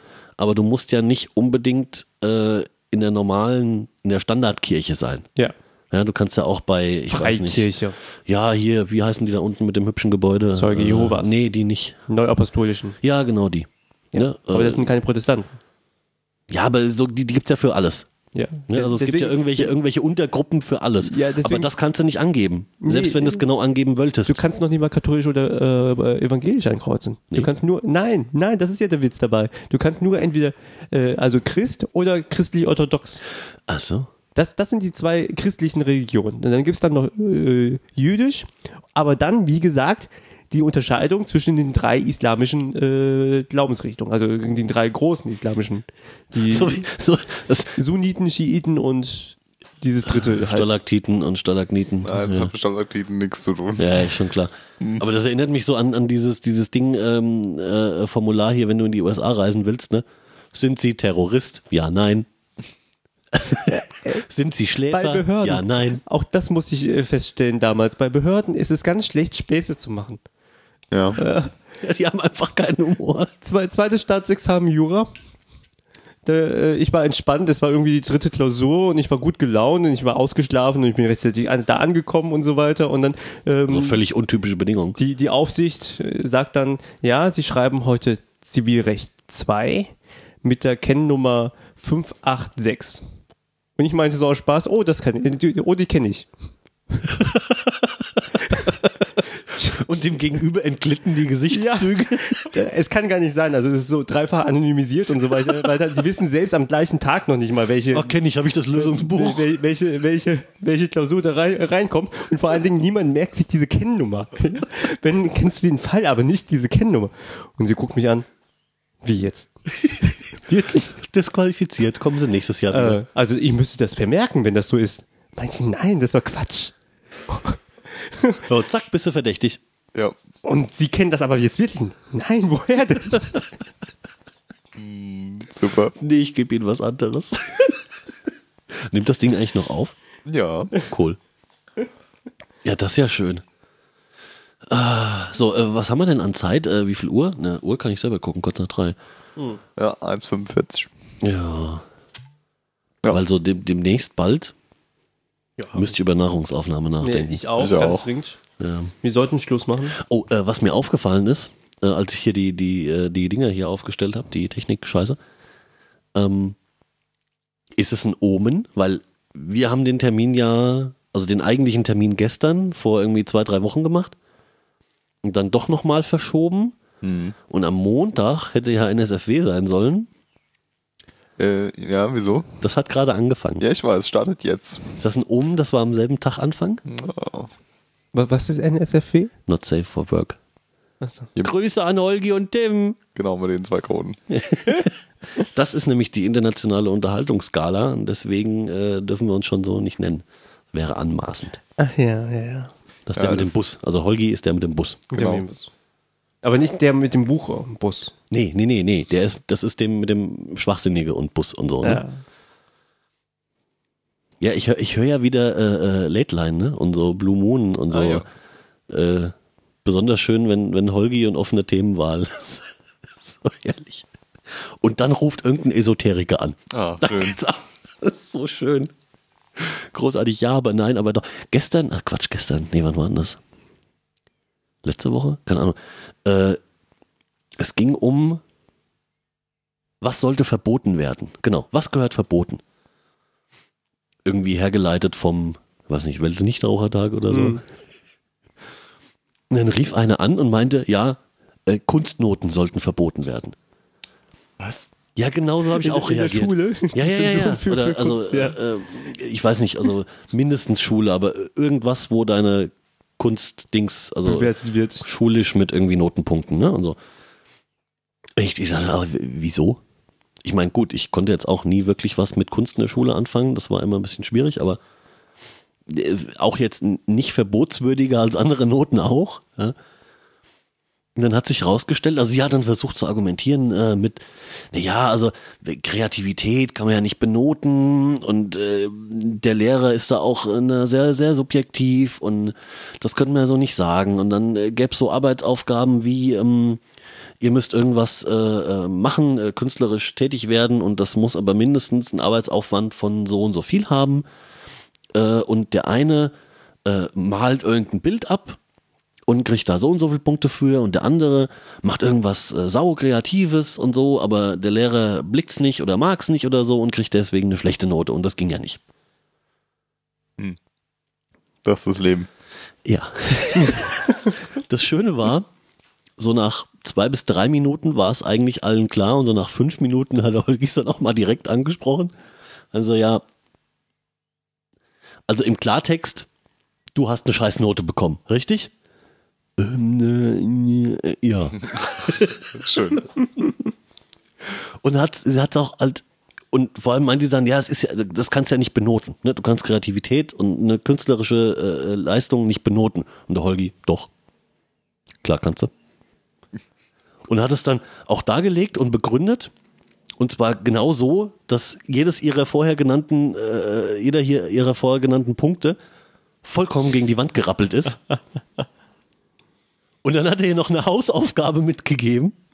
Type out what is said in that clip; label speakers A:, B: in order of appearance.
A: aber du musst ja nicht unbedingt äh, in der normalen, in der Standardkirche sein.
B: Ja.
A: Ja, du kannst ja auch bei, ich weiß nicht.
B: Freikirche.
A: Ja, hier, wie heißen die da unten mit dem hübschen Gebäude? Äh,
B: Zeuge Jehovas.
A: Nee, die nicht.
B: Neuapostolischen.
A: Ja, genau die. Ja, ne?
B: Aber
A: äh,
B: das sind keine Protestanten.
A: ja, aber so, die, die gibt's ja für alles.
B: Ja.
A: Ne? Also es gibt ja irgendwelche, irgendwelche Untergruppen für alles.
B: Ja, deswegen-
A: aber das kannst du nicht angeben. Selbst wenn du es
B: ähm,
A: genau angeben wolltest.
B: Du kannst noch nicht mal katholisch oder äh, evangelisch ankreuzen. Du kannst nur, nein, nein, das ist ja der Witz dabei. Du kannst nur entweder, äh, also Christ oder christlich-orthodox.
A: Ach so.
B: Das, das sind die zwei christlichen Religionen. Und dann gibt's dann noch äh, jüdisch, aber dann, wie gesagt, die Unterscheidung zwischen den drei islamischen äh, Glaubensrichtungen, also den drei großen islamischen. Die
A: so, wie- so das,
B: Sunniten, Schiiten und dieses dritte. Halt.
A: Stalaktiten und Stalagniten.
C: Nein, das
A: ja.
C: hat mit Standardaktiven nichts zu tun.
A: Ja, ist schon klar.
B: Mhm.
A: Aber das erinnert mich so an, an dieses, dieses Ding, ähm, äh, Formular hier, wenn du in die USA reisen willst, ne? Sind sie Terrorist? Ja, nein. Sind sie Schläfer?
B: Bei Behörden.
A: Ja, nein.
B: Auch das musste ich äh, feststellen damals. Bei Behörden ist es ganz schlecht, Späße zu machen.
C: Ja.
A: Ja, die haben einfach keinen Humor.
B: Zwe zweites Staatsexamen Jura. Da, äh, ich war entspannt, es war irgendwie die dritte Klausur und ich war gut gelaunt und ich war ausgeschlafen und ich bin rechtzeitig an, da angekommen und so weiter. Und dann ähm,
A: So völlig untypische Bedingungen.
B: die, die Aufsicht äh, sagt dann, ja, sie schreiben heute Zivilrecht 2 mit der Kennnummer 586. Und ich meinte so aus Spaß, oh, das kann ich, oh, die kenne ich.
A: Und dem gegenüber entglitten die Gesichtszüge.
B: Äh, Es kann gar nicht sein, also es ist so dreifach anonymisiert und so weiter. weiter. Die wissen selbst am gleichen Tag noch nicht mal, welche,
A: Ach, kenne ich, habe Oh, ich das Lösungsbuch.
B: Wel- Welche, welche, welche Klausur da rein, reinkommt. Und vor allen Dingen, niemand merkt sich diese Kennnummer. Wenn, kennst du den Fall, aber nicht diese Kennnummer. Und sie guckt mich an. Wie jetzt? Wirklich?
A: Disqualifiziert, kommen sie nächstes Jahr wieder.
B: Äh, also, ich müsste das vermerken, wenn das so ist. Meint sie, nein, das war Quatsch.
A: So, zack, bist du verdächtig.
C: ja.
B: Und sie kennen das aber jetzt wirklich. nicht. Nein, woher denn?
C: Super.
A: Nee, ich gebe ihnen was anderes. Nimmt das Ding eigentlich noch auf?
C: Ja.
A: Cool. Ja, das ist ja schön. Ah, so, äh, was haben wir denn an Zeit? Äh, wie viel Uhr? Eine Uhr kann ich selber gucken, kurz nach drei.
C: Ja, 1,45.
A: Ja.
C: Ja.
A: Weil so dem, demnächst bald müsst ihr über Nahrungsaufnahme nachdenken.
B: auch,
C: Ich ganz auch.
B: dringend.
A: ja.
B: Wir sollten Schluss machen.
A: Oh, äh, was mir aufgefallen ist, äh, als ich hier die, die, äh, die Dinger hier aufgestellt habe, die Technik-Scheiße, ähm, ist es ein Omen? Weil wir haben den Termin ja, also den eigentlichen Termin gestern, vor irgendwie zwei, drei Wochen gemacht und dann doch nochmal verschoben. Und am Montag hätte ja NSFW sein sollen.
C: Äh, ja, wieso?
A: Das hat gerade angefangen.
C: Ja, ich weiß, startet jetzt.
A: Ist das ein Omen, das
C: Mhm. Ah,
A: war am selben Tag Anfang?
B: Was ist NSFW?
A: Not safe for work. Grüße an Holgi und Tim.
C: Genau, mit den zwei Kronen.
A: Das ist nämlich die internationale Unterhaltungsskala und deswegen äh, dürfen wir uns schon so nicht nennen. Wäre anmaßend.
B: Ach ja, ja, ja.
A: Das ist
C: Ja,
A: der mit
C: das-
A: dem Bus. Also Holgi ist der mit dem Bus.
C: Genau.
B: Genau. Aber nicht der mit dem Buch im Bus.
A: Nee, nee, nee, nee. Der ist, das ist dem mit dem Schwachsinnige und Bus und so. Ne?
B: Ja.
A: Ja, ich, hör- ich höre ja wieder äh, äh, Late Line, ne? Und so Blue Moon und so.
C: Ah,
A: äh, besonders schön, wenn, wenn Holgi und offene Themenwahl. so herrlich. Und dann ruft irgendein Esoteriker an.
C: Ah,
A: Da
C: schön.
A: geht's ab. Das ist so schön. Großartig, ja, aber nein, aber doch. Gestern, ach Quatsch, gestern, nee, wann war denn das? Letzte Woche? Keine Ahnung. Äh, es ging um, was sollte verboten werden? Genau, was gehört verboten? Irgendwie hergeleitet vom, weiß nicht, Weltnichtrauchertag oder so.
B: Mhm.
A: Und dann rief einer an und meinte, ja, äh, Kunstnoten sollten verboten werden.
C: Was?
A: Ja, genau so habe ich
B: In-
A: auch
B: in der
A: reagiert.
B: Schule?
A: Ja, ja, ja. ja.
B: Für-
A: Oder,
B: für
A: also,
B: Kunst, ja.
A: äh, äh, ich weiß nicht, also mindestens Schule, aber irgendwas, wo deine Kunstdings, also
B: Bewertet wird.
A: schulisch mit irgendwie Notenpunkten, ne? Und so. Ich, ich sage, aber w- wieso? Ich meine, gut, ich konnte jetzt auch nie wirklich was mit Kunst in der Schule anfangen. Das war immer ein bisschen schwierig, aber äh, auch jetzt n- nicht verbotswürdiger als andere Noten auch. Ja? Und dann hat sich rausgestellt, also sie hat dann versucht zu argumentieren äh, mit, na ja, also Kreativität kann man ja nicht benoten und äh, der Lehrer ist da auch äh, na, sehr, sehr subjektiv und das könnten wir ja so nicht sagen. Und dann äh, gäbe es so Arbeitsaufgaben wie, ähm, ihr müsst irgendwas äh, äh, machen, äh, künstlerisch tätig werden und das muss aber mindestens einen Arbeitsaufwand von so und so viel haben. Äh, und der eine äh, malt irgendein Bild ab und kriegt da so und so viele Punkte für und der andere macht irgendwas äh, sau kreatives und so, aber der Lehrer blickt's nicht oder mag's nicht oder so und kriegt deswegen eine schlechte Note und das ging ja nicht.
C: Das ist das Leben.
A: Ja. das Schöne war, so nach zwei bis drei Minuten war es eigentlich allen klar und so nach fünf Minuten hat Holgi es dann auch mal direkt angesprochen. Also ja, also im Klartext, du hast eine scheiß Note bekommen, richtig? Ähm, äh, ja.
C: Schön.
A: Und hat, sie hat es auch halt, und vor allem meint sie dann, ja, es ist ja, das kannst du ja nicht benoten. Ne? Du kannst Kreativität und eine künstlerische äh, Leistung nicht benoten. Und der Holgi, doch. Klar kannst du. Und hat es dann auch dargelegt und begründet. Und zwar genau so, dass jedes ihrer vorher genannten, äh, jeder hier ihrer vorher genannten Punkte vollkommen gegen die Wand gerappelt ist. Und dann hat er ihr noch eine Hausaufgabe mitgegeben